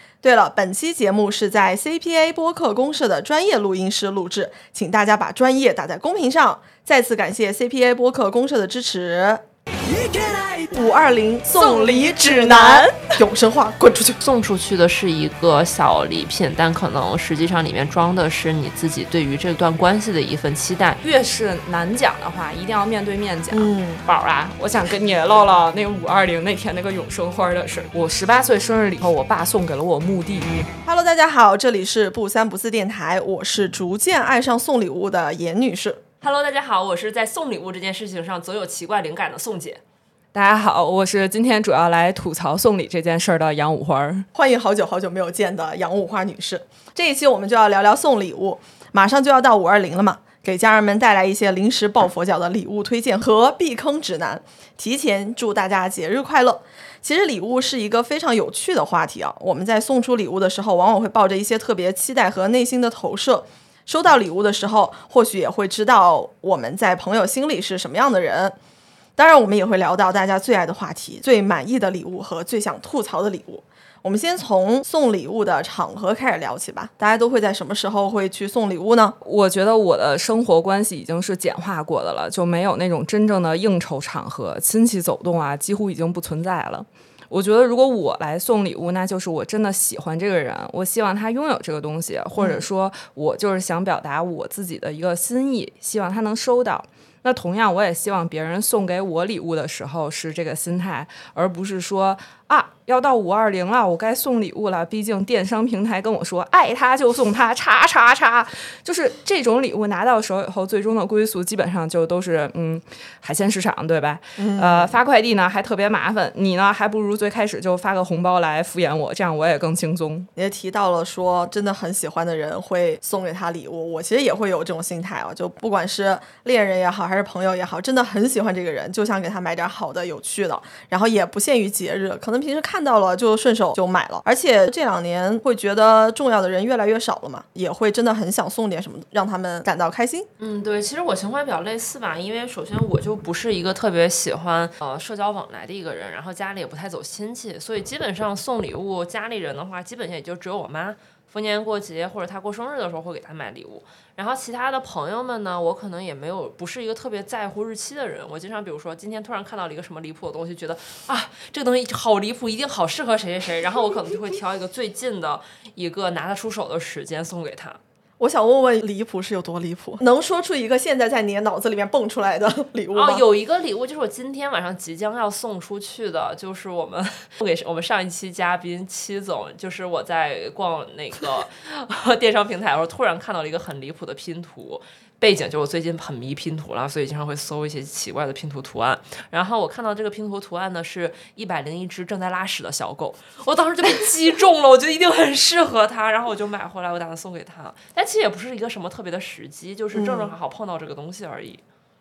对了，本期节目是在 CPA 播客公社的专业录音师录制，请大家把专业打在公屏上。再次感谢 CPA 播客公社的支持。五二零送礼指 南，永生话滚出去！送出去的是一个小礼品，但可能实际上里面装的是你自己对于这段关系的一份期待。越是难讲的话，一定要面对面讲。嗯，宝儿啊，我想跟你唠唠那个五二零那天那个永生花的事儿。我十八岁生日以后，我爸送给了我墓地。 Hello，大家好，这里是不三不四电台，我是逐渐爱上送礼物的严女士。 Hello，大家好，我是在送礼物这件事情上总有奇怪灵感的宋姐。大家好，我是今天主要来吐槽送礼这件事儿的杨五花儿。欢迎好久好久没有见的杨五花女士。这一期我们就要聊聊送礼物，马上就要到五二零了嘛，给家人们带来一些临时抱佛脚的礼物推荐和避坑指南。提前祝大家节日快乐！其实礼物是一个非常有趣的话题啊，我们在送出礼物的时候，往往会抱着一些特别期待和内心的投射。收到礼物的时候，或许也会知道我们在朋友心里是什么样的人。当然，我们也会聊到大家最爱的话题、最满意的礼物和最想吐槽的礼物。我们先从送礼物的场合开始聊起吧。大家都会在什么时候会去送礼物呢？我觉得我的生活关系已经是简化过的了，就没有那种真正的应酬场合、亲戚走动啊，几乎已经不存在了。我觉得如果我来送礼物，那就是我真的喜欢这个人，我希望他拥有这个东西，或者说，我就是想表达我自己的一个心意，希望他能收到。那同样，我也希望别人送给我礼物的时候是这个心态，而不是说啊，要到五二零了，我该送礼物了。毕竟电商平台跟我说，爱他就送他，叉叉叉，就是这种礼物拿到手以后，最终的归宿基本上就都是嗯，海鲜市场，对吧？呃，发快递呢还特别麻烦，你呢还不如最开始就发个红包来敷衍我，这样我也更轻松。也提到了说，真的很喜欢的人会送给他礼物。我其实也会有这种心态啊，就不管是恋人也好，还是朋友也好，真的很喜欢这个人，就想给他买点好的、有趣的，然后也不限于节日，可能平时看到了就顺手就买了。而且这两年会觉得重要的人越来越少了嘛，也会真的很想送点什么，让他们感到开心。嗯，对，其实我情况比较类似吧，因为首先我就不是一个特别喜欢呃社交往来的一个人，然后家里也不太走亲戚，所以基本上送礼物家里人的话，基本上也就只有我妈逢年过节或者她过生日的时候会给她买礼物，然后其他的朋友们呢，我可能也没有不是一个特别在乎日期的人，我经常比如说今天突然看到了一个什么离谱的东西，觉得啊这个东西好离谱，一定好适合谁谁谁，然后我可能就会挑一个最近的一个拿得出手的时间送给他。我想问问，离谱是有多离谱？能说出一个现在在你脑子里面蹦出来的礼物吗？哦，有一个礼物就是我今天晚上即将要送出去的，就是我们送给我们上一期嘉宾戚总，就是我在逛那个 电商平台的时候，突然看到了一个很离谱的拼图。背景就是我最近很迷拼图了，所以经常会搜一些奇怪的拼图图案。然后我看到这个拼图图案呢，是一百零一只正在拉屎的小狗，我当时就被击中了，我觉得一定很适合它，然后我就买回来，我打算送给他。但其实也不是一个什么特别的时机，就是嗯正正好好碰到这个东西而已。